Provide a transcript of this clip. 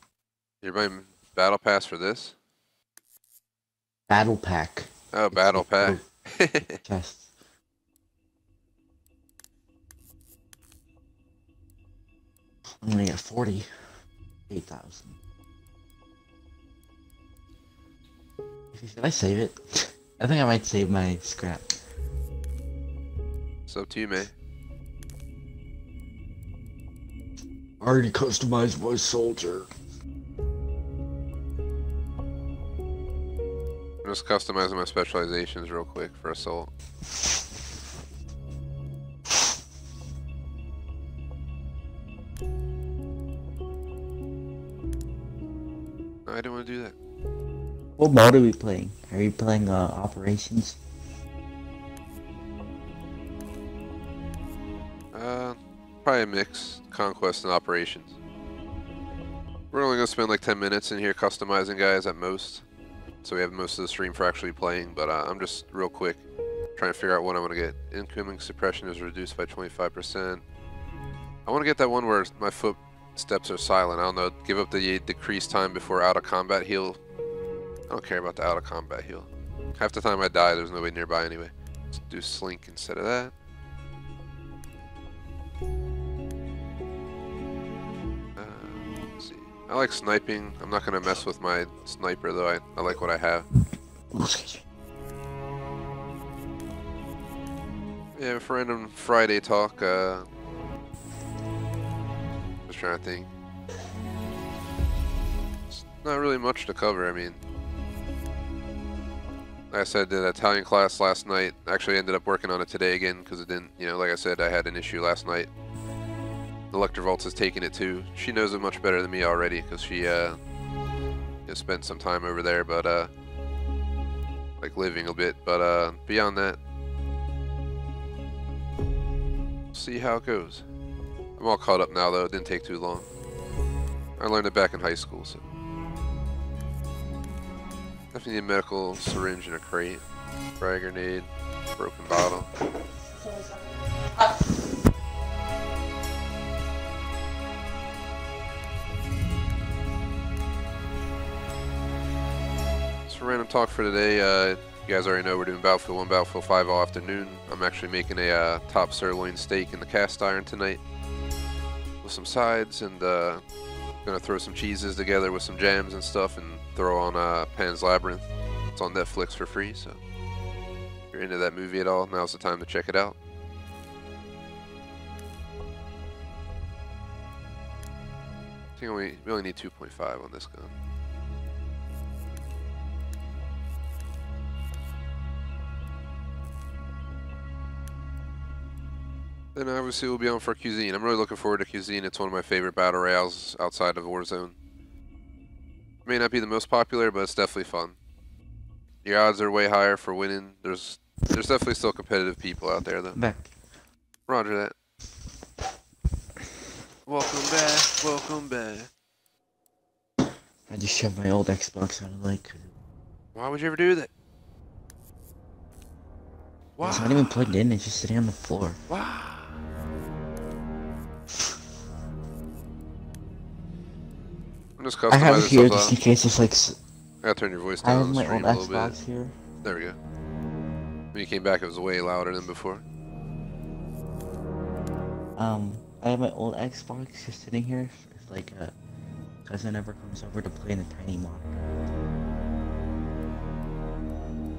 You're buying Battle pass for this? Battle pack. Oh, it's battle pack. Oh, chest. I'm gonna get 40. 8,000. Should I save it? I think I might save my scrap. So to you, May. Already customized my soldier. Just customizing my specializations real quick for assault. I didn't want to do that. What mode are we playing? Are you playing uh, operations? Uh, probably a mix, conquest and operations. We're only gonna spend like 10 minutes in here customizing guys at most. So we have most of the stream for actually playing, but uh, I'm just real quick trying to figure out what I want to get. Incoming suppression is reduced by 25%. I want to get that one where my footsteps are silent. I don't know. Give up the decreased time before out of combat heal. I don't care about the out of combat heal. Half the time I die, there's nobody nearby anyway. Let's do slink instead of that. I like sniping. I'm not gonna mess with my sniper though. I, I like what I have. Yeah, for random Friday talk, uh... Just trying to think. It's not really much to cover, I mean... Like I said, did Italian class last night. Actually ended up working on it today again, because it didn't, you know, like I said, I had an issue last night. Electrovolts has taken it too. She knows it much better than me already, because she, uh... Know, spent some time over there, but, uh... Like, living a bit, but, uh, beyond that, see how it goes. I'm all caught up now though, it didn't take too long. I learned it back in high school, so. Definitely need a medical syringe and a crate. Frag grenade, broken bottle. So random talk for today, uh, you guys already know we're doing Battlefield 1, Battlefield 5 all afternoon. I'm actually making a uh, top sirloin steak in the cast iron tonight with some sides and uh, gonna throw some cheeses together with some jams and stuff and throw on uh, Pan's Labyrinth. It's on Netflix for free, so if you're into that movie at all, now's the time to check it out. I think we, we only need 2.5 on this gun. Then obviously we'll be on for Cuisine. I'm really looking forward to Cuisine. It's one of my favorite battle royales outside of Warzone. May not be the most popular, but it's definitely fun. Your odds are way higher for winning. There's there's definitely still competitive people out there though. Back. Roger that. Welcome back, welcome back. I just shoved my old Xbox out of like. Why would you ever do that? Why? It's not even plugged in. It's just sitting on the floor. Why? I'm just I have it here just in case it's like. I gotta turn your voice down. I have my old a bit. Xbox here. There we go. When you came back, it was way louder than before. Um, I have my old Xbox just sitting here. It's like a cousin ever comes over to play in a tiny monitor.